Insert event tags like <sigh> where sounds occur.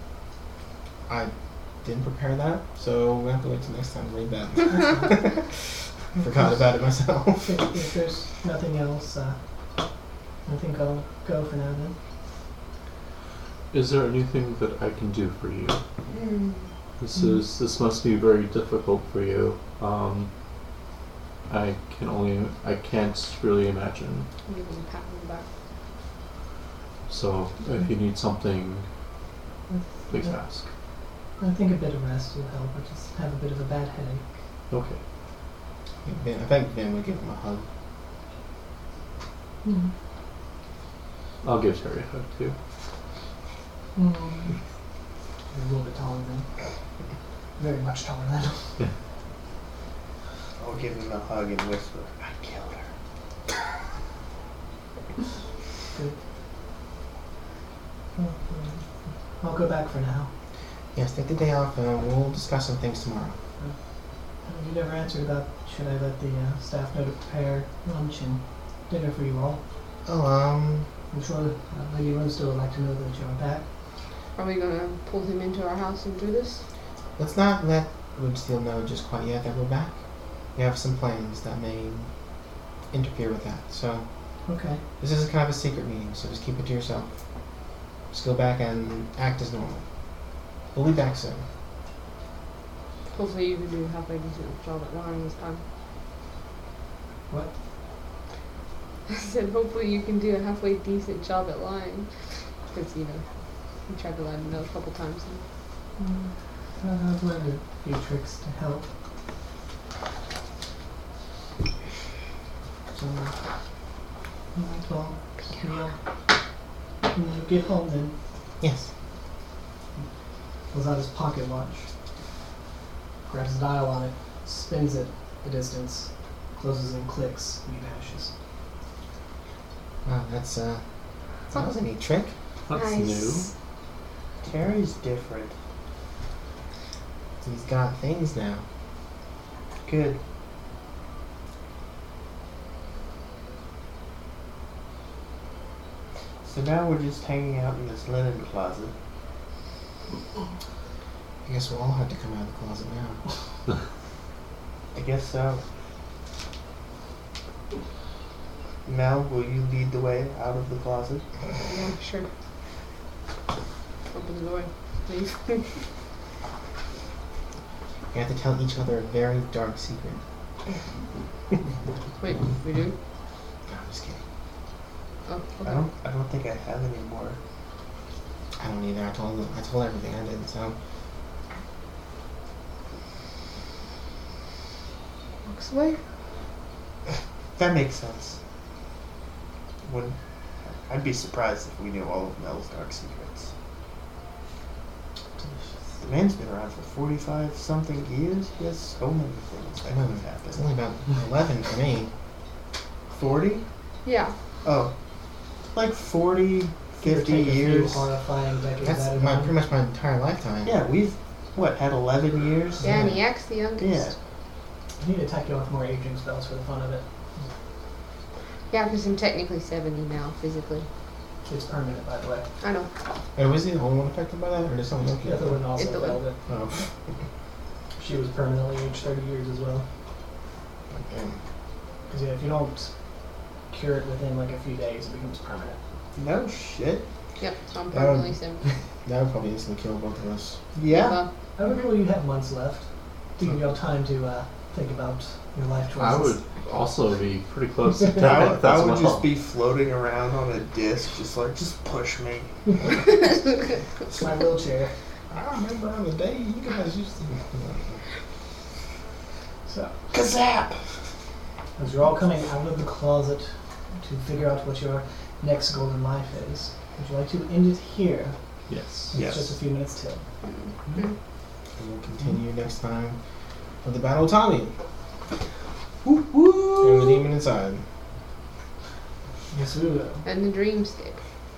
I didn't prepare that, so we have to wait till next time to read that. Forgot about it myself. If, if there's nothing else, uh, I think I'll go for now then. Is there anything that I can do for you? Mm. This is this must be very difficult for you. Um, I can only I can't really imagine. You can pat him on the back. So if you need something, please Yeah. ask. I think a bit of rest will help. I just have a bit of a bad headache. Okay. Ben, I think Ben would give him a hug. Mm. I'll give Terry a hug too. Mm. A little bit taller than. Very much taller than. <laughs> I'll give him a hug and whisper, I killed her. Mm, I'll go back for now. Yes, take the day off, and we'll discuss some things tomorrow. Uh, You never answered about should I let the uh, staff know to prepare lunch and dinner for you all. Oh, um, I'm sure uh, Lady Rose still would like to know that you are back. Are we gonna pull him into our house and do this? let's not let Woodsteel know just quite yet that we're back. We have some plans that may interfere with that. So Okay. this is kind of a secret meeting. So just keep it to yourself. Just go back and act as normal. We'll be back soon. Hopefully you can do halfway decent job at lying this time. <laughs> What? I said hopefully you can do a halfway decent job at lying. Because, you know, you tried to lie to know a couple times. And Mm, I've learned a few tricks to help. So, mm, well, yeah. When you get home, then Yes. pulls out his pocket watch, grabs the dial on it, spins it the distance, closes and clicks, and he vanishes. Wow, that's uh, that was a neat trick. That's nice. Terry's different. He's got things now. Good. So now we're just hanging out in this linen closet. I guess we'll all have to come out of the closet now. I guess so. Mel, will you lead the way out of the closet? yeah, sure. Open the door, please. <laughs> We have to tell each other a very dark secret. Wait, we do? No, I'm just kidding. I Oh, okay. don't. I don't think I have any more. I don't either. I told I told everything I did. So Walks away. That makes sense. would I'd be surprised if we knew all of Mel's dark secrets. The man's been around for forty-five something years. He has so many things that could have It's happened. only about 11 for me. Forty? Yeah. Oh, like 40, Give or 50 take a few years. horrifying decades out That's of my, mine. pretty much my entire lifetime. Yeah, we've what had eleven years. Yeah, and he acts the youngest. I need to attack you with more aging spells for the fun of it. Yeah, because I'm technically 70 now, physically. It's permanent, by the way. I know. And was he the only one affected by that, or did someone else get Ethelwyn it? also Ethelwyn. held it. Oh, She was permanently aged 30 years as well. damn. Because yeah, if you don't cure it within like a few days, it becomes permanent. No shit. Yep, so I'm permanently 70. That would probably instantly kill both of us. Yeah. Well, I would agree you have months left to give you all time to uh, think about your life choices. I would also be pretty <laughs> close to I death would, I as would well. just be floating around on a disc, just like, just push me. <laughs> It's my wheelchair. I remember on the day you guys used to. So, Kazap! as you're all coming out of the closet to figure out what your next goal in life is, would you like to end it here? Yes. It's Yes. just a few minutes till. We'll continue next time with the Battle of Tommy Woo woo! and the Demon Inside. Yes, we will. and the dream stick.